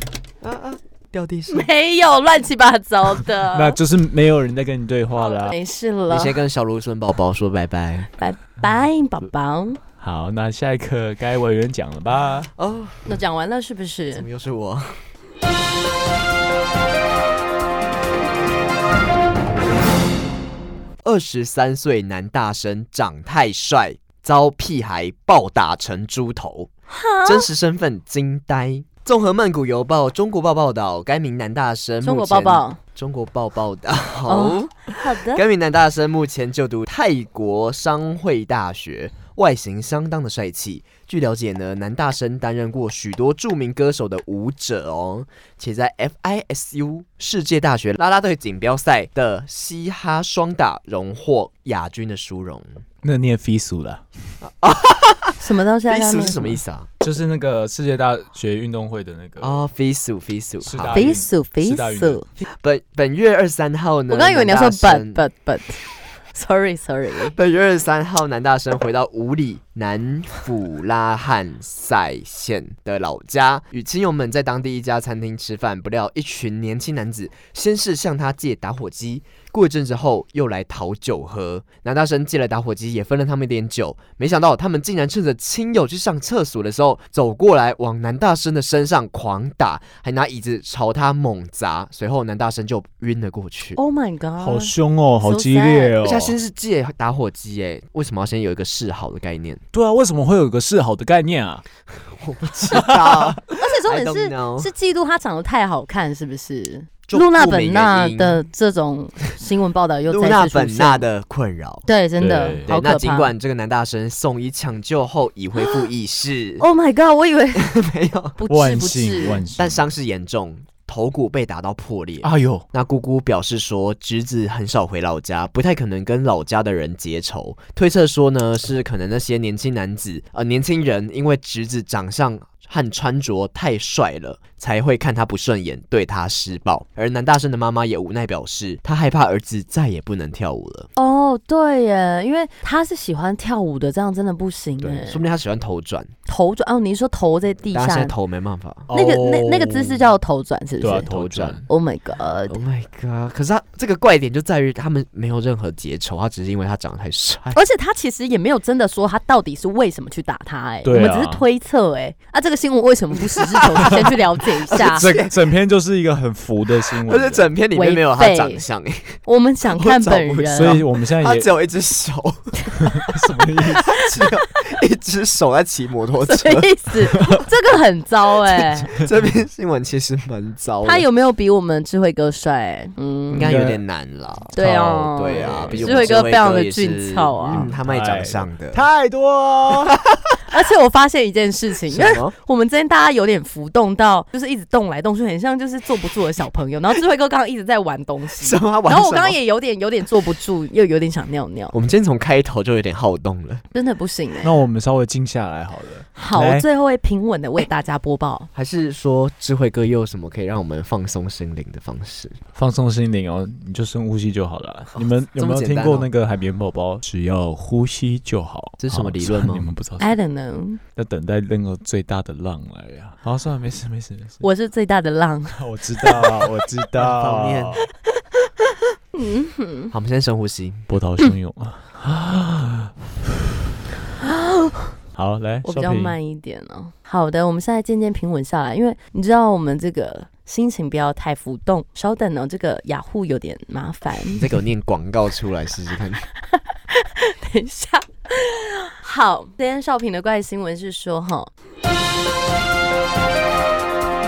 啊啊，掉地上。没有乱七八糟 的，那就是没有人在跟你对话了。没事你了，先跟小芦笋宝宝说拜拜拜拜，宝宝。好，那下一刻该委员讲了吧？哦。那讲完了是不是怎？么又是我？ 二十三岁男大生长太帅，遭屁孩暴打成猪头，真实身份惊呆。综合曼谷邮报、中国报报道，该名男大生中国目前抱抱，中国报报道。哦好的。该名男大生目前就读泰国商会大学，外形相当的帅气。据了解呢，男大生担任过许多著名歌手的舞者哦，且在 FISU 世界大学啦啦队锦标赛的嘻哈双打荣获亚军的殊荣。那念飞鼠了。什么东西啊？飞鼠刚是刚什么意思啊？就是那个世界大学运动会的那个哦，飞鼠，飞鼠。是好的，飞鼠，飞是大鱼的鼠。本本月二十三号呢，我刚以为你要说男大生 but but but。Sorry Sorry。本月二十三号，男大生回到五里南府拉汉塞县的老家，与亲友们在当地一家餐厅吃饭。不料，一群年轻男子先是向他借打火机，过一阵子后又来讨酒喝。男大生借了打火机，也分了他们一点酒。没想到他们竟然趁着亲友去上厕所的时候走过来，往男大生的身上狂打，还拿椅子朝他猛砸。随后，男大生就晕了过去。 Oh my god！好凶哦， So 好激烈哦而且。他先是借打火机，哎，为什么要先有一个示好的概 念？对啊，为什么会有个示好的概念啊？我不知道，而且 重 I 点 don't 是 know 是嫉妒他长得太好看，是不是？就露娜不明本纳原因的这种新闻报道又 露再娜次出本现纳的困扰。对，真的对对好，那可尽怕。管这个男大生送医抢救后已恢复意识， Oh my god！我以为没有，不治万不幸治，万幸！但伤势严重，头骨被打到破裂。哎呦，那姑姑表示说，侄子很少回老家，不太可能跟老家的人结仇。推测说呢，是可能那些年轻男子，呃，年轻人因为侄子长相和穿着太帅了，才会看他不顺眼，对他施暴。而男大生的妈妈也无奈表示，她害怕儿子再也不能跳舞了。哦，对耶，因为他是喜欢跳舞的，这样真的不行嗯哎。说不定他喜欢头转，头转哦，你说头在地但他现在下，头没办法。那个那那个哦姿势叫头转，是不对啊，是头转。 ？Oh my god！ Oh my god！可是他这个怪点就在于他们没有任何结仇，他只是因为他长得太帅。而且他其实也没有真的说他到底是为什么去打他，哎，我对啊们只是推测，哎，啊，这个个新闻为什么不实事求是，先去了解一 下而且？哦整整篇就是一个很浮的 新而且闻，整篇里面没有他违背长相，哎我们想看本我人，哦啊所以我们现在他也只有一只手， 什么意思？只有一只手在骑摩托什车。 么意 思？这个很糟哎、这篇新闻其实蛮糟的，他有没有比我们智慧哥帅？应嗯，该有点难啦。对啊，对啊，毕竟我智们慧哥非常的也是俊俏啊嗯，。他卖长相的。 太多，哦而且我发现一件事情，因为什么？我们今天大家有点浮动到，就是一直动来动去，很像就是坐不住的小朋友。然后智慧哥刚刚一直在玩东西 什，么？然后我玩刚什刚么也有点有点坐不住，又有点想尿尿，我们今天从开头就有点好动了，真的不行哎、那我们稍微静下来好了。好，来我最后会平稳的为大家播报。 还是说智慧哥又有什么可以让我们放松心灵的方式？放松心灵哦，你就深呼吸就好了。你们有没有这么简听单哦过那个海绵宝宝？只要呼吸就好，这是什么好理论吗你们不知道， I don't know，要等待任何最大的浪来呀、好，算了，没事没事没事。我是最大的浪。 我知道，啊我知方道面。嗯哼，好，我们先深呼吸。波涛汹涌啊！好，来，嗯我比双较平慢一点哦。好的，我们现在渐渐平稳下来，因为你知道我们这个心情不要太浮动。稍等哦，这个雅虎有点麻烦。你再给我念广告出来试试看。等一下。好，今天少平的怪新闻是说哈。